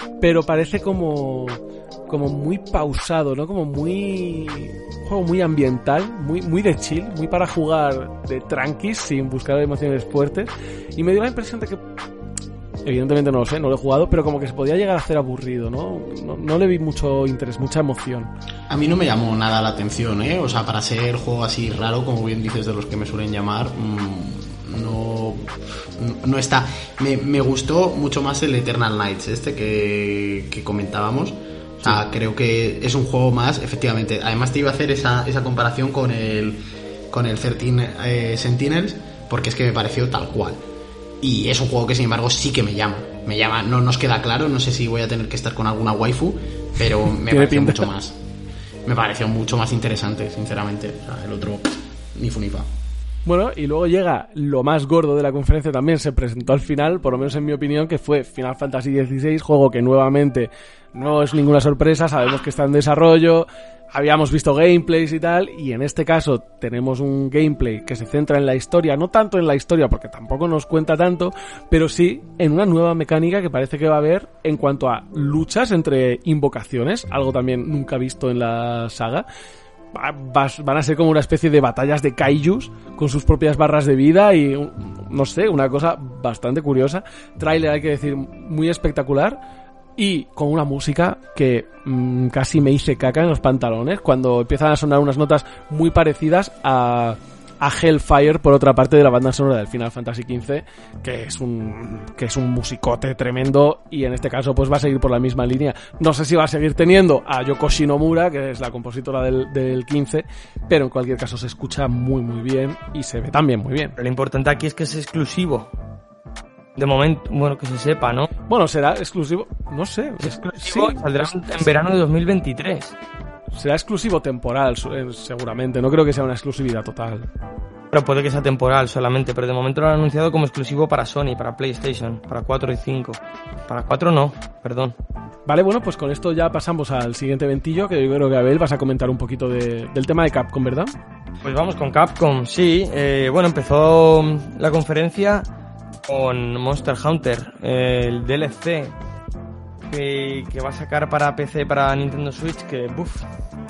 pero parece como como muy pausado, ¿no? Como muy un juego muy ambiental, muy muy de chill, muy para jugar de tranquis sin buscar emociones fuertes y me dio la impresión de que evidentemente no lo sé, no lo he jugado, pero como que se podía llegar a hacer aburrido, ¿no? No, no le vi mucho interés, mucha emoción. A mí no me llamó nada la atención, ¿eh? O sea, para ser juego así raro, como bien dices de los que me suelen llamar, mmm, no, no está. Me, me, gustó mucho más el Eternal Nights, este que, que comentábamos. O sea, sí. creo que es un juego más, efectivamente. Además te iba a hacer esa, esa comparación con el, con el 13 eh, Sentinels, porque es que me pareció tal cual. Y es un juego que sin embargo sí que me llama. Me llama, no nos queda claro, no sé si voy a tener que estar con alguna waifu, pero me pareció mucho más. Me pareció mucho más interesante, sinceramente. O sea, el otro, ni fu ni fa. Bueno, y luego llega lo más gordo de la conferencia también, se presentó al final, por lo menos en mi opinión, que fue Final Fantasy XVI, juego que nuevamente no es ninguna sorpresa, sabemos que está en desarrollo, habíamos visto gameplays y tal, y en este caso tenemos un gameplay que se centra en la historia, no tanto en la historia porque tampoco nos cuenta tanto, pero sí en una nueva mecánica que parece que va a haber en cuanto a luchas entre invocaciones, algo también nunca visto en la saga. Van a ser como una especie de batallas de kaijus con sus propias barras de vida y no sé, una cosa bastante curiosa. Trailer, hay que decir, muy espectacular y con una música que mm, casi me hice caca en los pantalones cuando empiezan a sonar unas notas muy parecidas a, a Hellfire por otra parte de la banda sonora del Final Fantasy XV que es un que es un musicote tremendo y en este caso pues va a seguir por la misma línea no sé si va a seguir teniendo a Yoko Shinomura que es la compositora del, del 15 pero en cualquier caso se escucha muy muy bien y se ve también muy bien Pero lo importante aquí es que es exclusivo. De momento, bueno, que se sepa, ¿no? bueno será exclusivo no sé Es sí, exclusivo, saldrá en verano de 2023. Será exclusivo temporal eh, seguramente no creo que sea una exclusividad total Pero puede que sea temporal solamente, pero de momento lo han anunciado como exclusivo para Sony, para PlayStation, para 4 y 5. Para 4 no, perdón. Vale, bueno, pues con esto ya pasamos al siguiente ventillo, que yo creo que Abel vas a comentar un poquito de- del tema de Capcom, ¿verdad? Pues vamos con Capcom, sí. eh, bueno, empezó la conferencia con Monster Hunter, eh, el DLC que, que va a sacar para PC, para Nintendo Switch, que, buf,